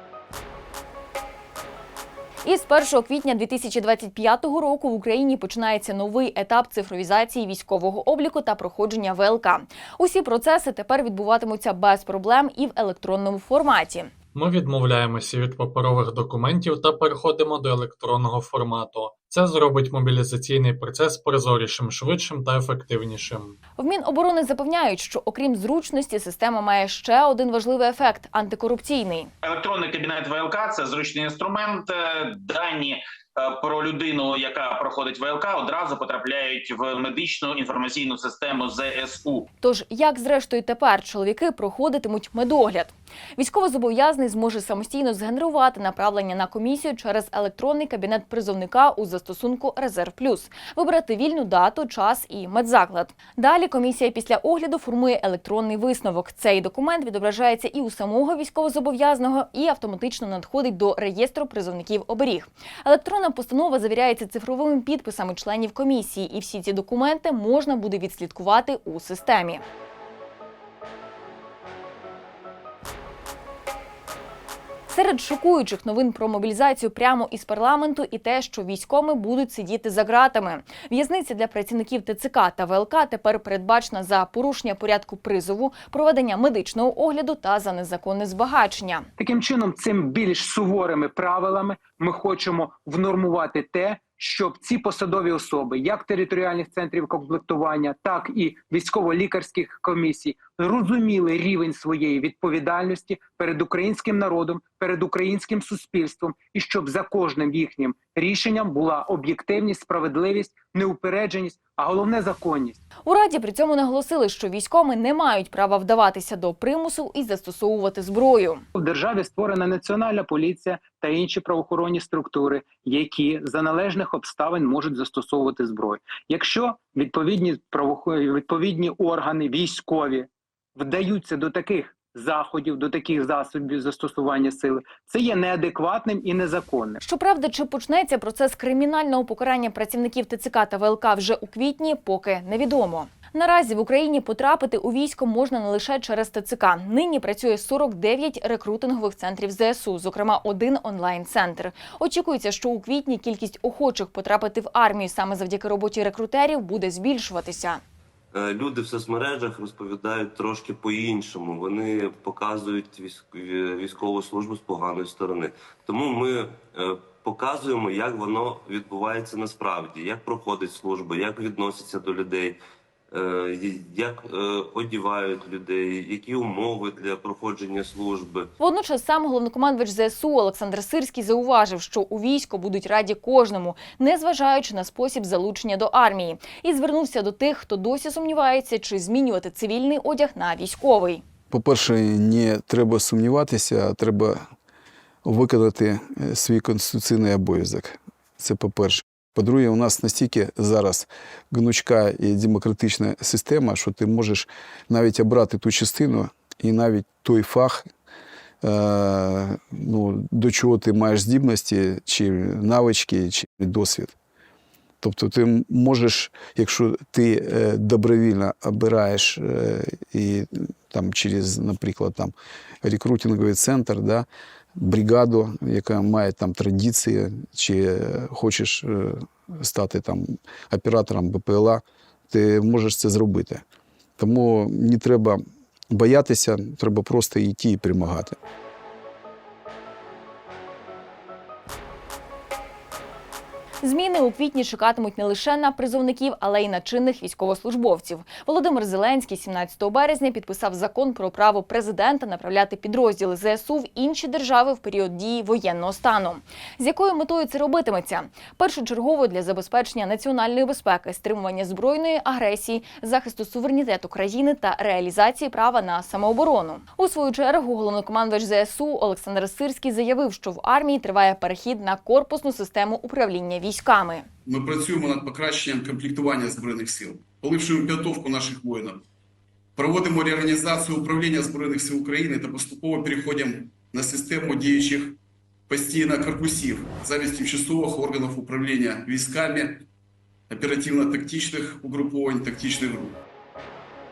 І з 1 квітня 2025 року в Україні починається новий етап цифровізації військового обліку та проходження ВЛК. Усі процеси тепер відбуватимуться без проблем і в електронному форматі. Ми відмовляємося від паперових документів та переходимо до електронного формату. Це зробить мобілізаційний процес прозорішим, швидшим та ефективнішим. В Міноборони запевняють, що окрім зручності, система має ще один важливий ефект антикорупційний. Електронний кабінет ВЛК це зручний інструмент. Е, Дані про людину, яка проходить ВЛК, одразу потрапляють в медичну інформаційну систему ЗСУ. Тож, як зрештою тепер чоловіки проходитимуть медогляд? Військовозобов'язаний зможе самостійно згенерувати направлення на комісію через електронний кабінет призовника у застосунку Резерв Плюс, вибрати вільну дату, час і медзаклад. Далі комісія після огляду формує електронний висновок. Цей документ відображається і у самого військовозобов'язаного, і автоматично надходить до реєстру призовників оберіг. Електронна постанова завіряється цифровими підписами членів комісії, і всі ці документи можна буде відслідкувати у системі. Серед шокуючих новин про мобілізацію прямо із парламенту і те, що військовими будуть сидіти за ґратами. В'язниця для працівників ТЦК та ВЛК тепер передбачена за порушення порядку призову, проведення медичного огляду та за незаконне збагачення. Таким чином, цим більш суворими правилами ми хочемо внормувати те, щоб ці посадові особи, як територіальних центрів комплектування, так і військово-лікарських комісій, розуміли рівень своєї відповідальності перед українським народом, перед українським суспільством, і щоб за кожним їхнім рішенням була об'єктивність, справедливість, неупередженість, а головне законність. У раді при цьому наголосили, що військові не мають права вдаватися до примусу і застосовувати зброю. В державі створена національна поліція та інші правоохоронні структури, які за належних обставин можуть застосовувати зброю. Якщо відповідні правоохоронні відповідні органи військові вдаються до таких заходів, до таких засобів застосування сили, це є неадекватним і незаконним. Щоправда, чи почнеться процес кримінального покарання працівників ТЦК та ВЛК вже у квітні, поки невідомо. Наразі в Україні потрапити у військо можна не лише через ТЦК. Нині працює 49 рекрутингових центрів ЗСУ, зокрема один онлайн-центр. Очікується, що у квітні кількість охочих потрапити в армію саме завдяки роботі рекрутерів буде збільшуватися. Е, Люди в соцмережах розповідають трошки по-іншому. Вони показують військ- військову службу з поганої сторони. Тому ми е, показуємо, як воно відбувається насправді, як проходить служба, як відноситься до людей. Е, як е, одівають людей, які умови для проходження служби. Водночас сам головнокомандувач ЗСУ Олександр Сирський зауважив, що у військо будуть раді кожному, незважаючи на спосіб залучення до армії, і звернувся до тих, хто досі сумнівається, чи змінювати цивільний одяг на військовий. По-перше, не треба сумніватися, а треба виконати е, свій конституційний обов'язок. Це по-перше. По-друге, у нас настільки зараз гнучка і демократична система, що ти можеш навіть обрати ту частину і навіть той фах, е, ну, до чого ти маєш здібності, чи навички, чи досвід. Тобто ти можеш, якщо ти е, добровільно обираєш е, і там через, наприклад, там рекрутинговий центр, да, бригаду, яка має там традиції, чи хочеш е, стати там оператором БПЛА, ти можеш це зробити. Тому не треба боятися, треба просто йти і перемагати. Зміни у квітні чекатимуть не лише на призовників, але й на чинних військовослужбовців. Володимир Зеленський 17 березня підписав закон про право президента направляти підрозділи ЗСУ в інші держави в період дії воєнного стану. З якою метою це робитиметься? Першочергово для забезпечення національної безпеки, стримування збройної агресії, захисту суверенітету країни та реалізації права на самооборону. У свою чергу головнокомандувач ЗСУ Олександр Сирський заявив, що в армії триває перехід на корпусну систему управління військами. Ми працюємо над покращенням комплектування збройних сил, поліпшуємо підготовку наших воїнів, проводимо реорганізацію управління збройних сил України та поступово переходимо на систему діючих постійно корпусів замість тимчасових органів управління військами, оперативно-тактичних угруповань, тактичних груп.